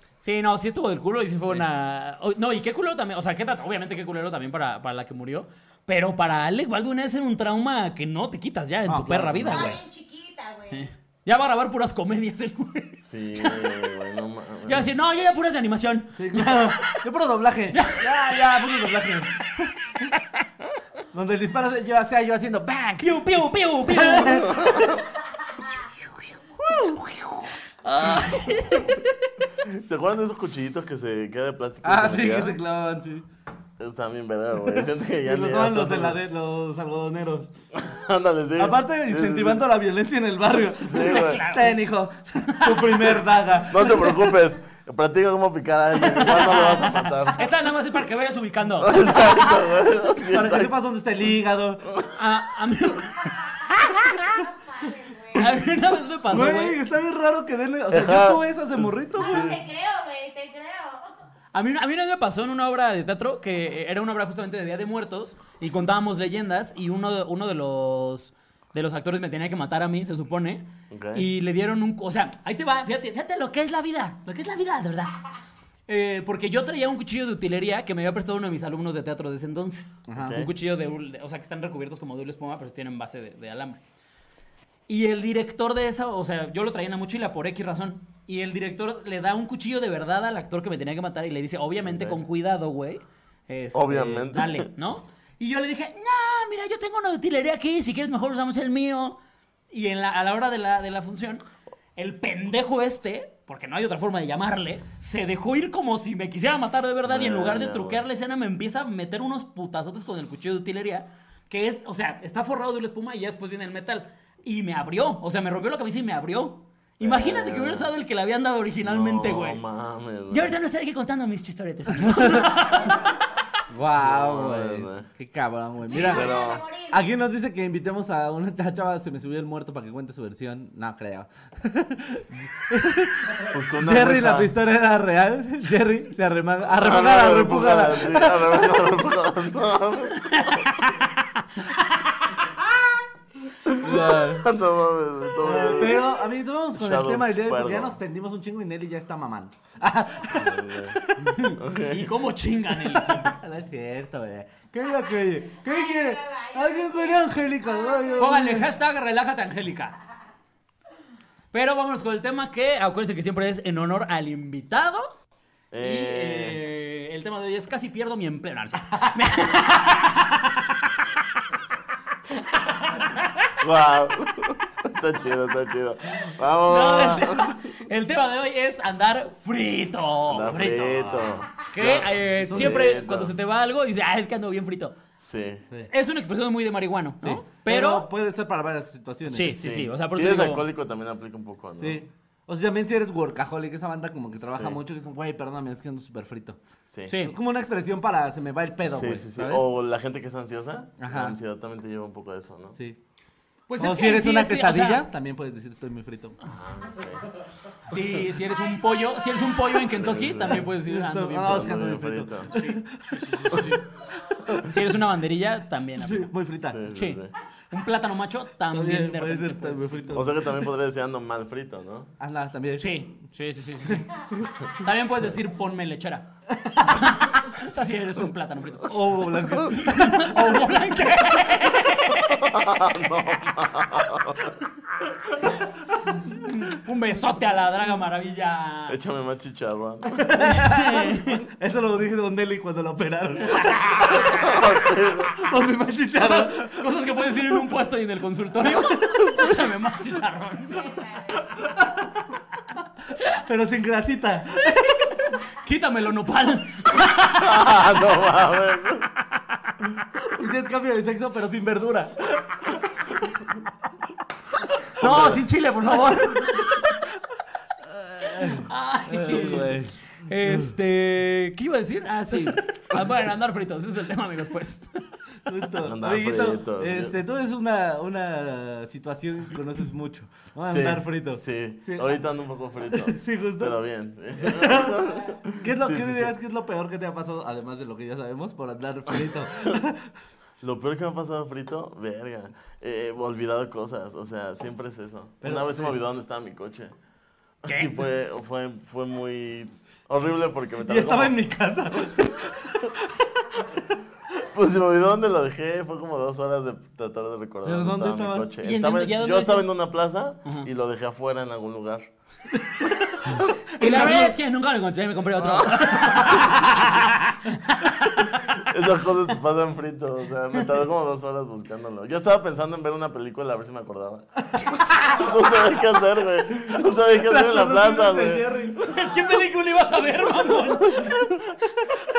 Sí, no, sí estuvo del culo y sí fue una... o- No, y qué culero también, o sea, qué tanto- obviamente qué culero también para, para la que murió. Pero para Alec Baldwin es un trauma que no te quitas ya en No, tu claro. perra vida, Estaba güey. bien chiquita, güey. Sí. Ya va a grabar puras comedias el güey. sí, güey, no mames. Ya va a decir, no, yo ya puras de animación. Sí, claro. Yo puro doblaje. Ya, ya, puro doblaje. Donde el disparo se- yo, sea yo haciendo bang. Ah, Piu, piu, piu, piu. ¿Se acuerdan de esos cuchillitos que se queda de plástico? Ah, se sí, que queda? se clavaban, sí. Están bien verga, güey. Siento que Y ya los ni- usaban hasta los, se- helade- los algodoneros. Ándale, sí. Aparte, Sí, sí, incentivando la violencia en el barrio. güey. Ten, hijo, tu primer daga. sí. No te preocupes. Practica cómo picar a alguien. Igual no lo vas a matar. Esta nada más es para que vayas ubicando. Exacto, güey. Sí, Para que exacto. sepas dónde está el hígado. A, a mí, No mames, güey. a mí una vez me pasó, güey. Güey, está bien raro que denle. O sea, Ajá. yo tuve esas de morrito, No, güey. te creo, güey, te creo. A mí, a mí una vez me pasó en una obra de teatro que eh, era una obra justamente de Día de Muertos y contábamos leyendas y uno de, uno de los de los actores me tenía que matar a mí, se supone. Ok. Y le dieron un... O sea, ahí te va, fíjate, fíjate lo que es la vida, lo que es la vida, de verdad. Eh, porque yo traía un cuchillo de utilería que me había prestado uno de mis alumnos de teatro desde entonces. Ok. Un cuchillo de, hule- O sea, que están recubiertos como de hule espuma, pero tienen base de, de alambre. Y el director de esa... O sea, yo lo traía en la mochila por X razón. Y el director le da un cuchillo de verdad al actor que me tenía que matar y le dice, obviamente, Ok. con cuidado, güey. Este, Obviamente. Dale, ¿no? Y yo le dije, no, mira, yo tengo una utilería aquí, si quieres mejor usamos el mío. Y en la- a la hora de la, de la función, el pendejo este, porque no hay otra forma de llamarle, se dejó ir como si me quisiera matar de verdad y en lugar de Verga, güey. truquear la escena me empieza a meter unos putazotes con el cuchillo de utilería, que es, o sea, está forrado de una espuma y ya después viene el metal. Y me abrió, o sea, me rompió la cabeza y me abrió. Imagínate que hubiera usado el que le habían dado originalmente, güey. No mames, güey. Yo ahorita no estaré aquí contando mis chistoretes. No, Guau, güey. güey. Qué cabrón, güey. Sí, Mira, no, pero- no, no, morir. aquí nos dice que invitemos a una chava, se me subió el muerto para que cuente su versión. No creo. Pues con una Jerry, la ouija. pistola era real. Jerry se arremanga. Ah, Arremangala, no, repújala. sí, arremangala, repújala. No, no mames, no mames. Pero, a mí, vamos con Shadow el tema del día de hoy, porque ya Cuervo. nos tendimos un chingo y Nelly ya está mamando. ¿Y cómo chingan, Eli? no es cierto, güey. ¿Qué es lo que oye? ¿Qué Ay, quiere? no, ay, Alguien no. con Angélica. Ay, ay, Pónganle ay. hashtag relájate Angélica. Pero vámonos con el tema que acuérdense que siempre es en honor al invitado. Eh, Y eh, el tema de hoy es casi pierdo mi empleo. No, no es cierto. eh, guau. Está chido, está chido. No, el, Vamos. tema, el tema de hoy es andar frito. Andar frito. frito. Que eh, Frito. siempre cuando se te va algo dices, ah, es que ando bien frito. Sí. Es una expresión muy de marihuano, ¿no? Sí, Pero, puede ser para varias situaciones. Sí, sí, sí. O sea, por si eso eres digo- alcohólico también aplica un poco, ¿no? Sí. O sea, también si eres workaholic, esa banda como que trabaja Sí. mucho, que dicen, güey, perdóname, es que ando súper frito. Sí. Sí. Es como una expresión para se me va el pedo, Sí, güey. sí, sí. ¿sabes? O la gente que es ansiosa, la Ajá. ansiedad también te lleva un poco de eso, ¿no? Sí. pues o es si que eres sí, una sí, o sea, quesadilla, también puedes decir estoy muy frito. Ah, sí. sí, si eres un pollo, si eres un pollo en Kentucky, también puedes decir, ando bien Ah, frito. es que ando Ando bien bien frito. frito. Si eres una banderilla, también. Sí, aplica. muy frita. Sí, sí, Sí. sí. Un plátano macho también También de puede repente ser estoy muy puedes. frito. O sea que también podría decir ando mal frito, ¿no? Hazla también. Sí, sí, sí, sí, sí, sí. También puedes decir ponme lechera. si eres un plátano frito. O Oh, blanco. O blanque. un besote a la draga maravilla. Échame más chicharrón. Eso lo dije Don Nelly cuando lo operaron. Donde más chicharros. Cosas, cosas que puedes decir en un puesto y en el consultorio. Échame más chicharrón. Pero sin grasita. Quítamelo nopal. Ah, no mames. Dices cambio de sexo, pero sin verdura. No, sin chile, por favor. Ay. Este, ¿qué iba a decir? Ah, sí. Ah, bueno, andar fritos, ese es el tema, amigos, pues. Justo. Andar Amiguito, frito. este, tú es una, una situación que conoces mucho. ¿no? Andar frito. Sí. Ahorita ando un poco frito. Sí, justo. Pero bien. sí. ¿Qué es lo Sí, qué sí, dirías sí. que es lo peor que te ha pasado, además de lo que ya sabemos, por andar frito? Lo peor que me ha pasado frito, verga. Eh, he olvidado cosas, o sea, siempre es eso. Pero- Una vez se me olvidó dónde estaba mi coche. Y fue, fue, fue muy horrible porque me y tardé estaba como- en mi casa. Pues se me olvidó dónde lo dejé, fue como dos horas de tratar de recordar ¿Pero dónde, dónde estaba mi coche. estabas? ¿Y en Estaba dónde- en- ya dónde yo estaba en decías? una plaza y lo dejé afuera en algún lugar. Y la verdad es Ah. que nunca lo encontré, me compré otro. Esas cosas te pasan frito, o sea, me tardé como dos horas buscándolo. Yo estaba pensando en ver una película a ver si me acordaba. No sabía qué hacer, güey. No sabía qué hacer en la Las plaza, soluciones de güey. Jerry. Es que película ibas a ver, mamón.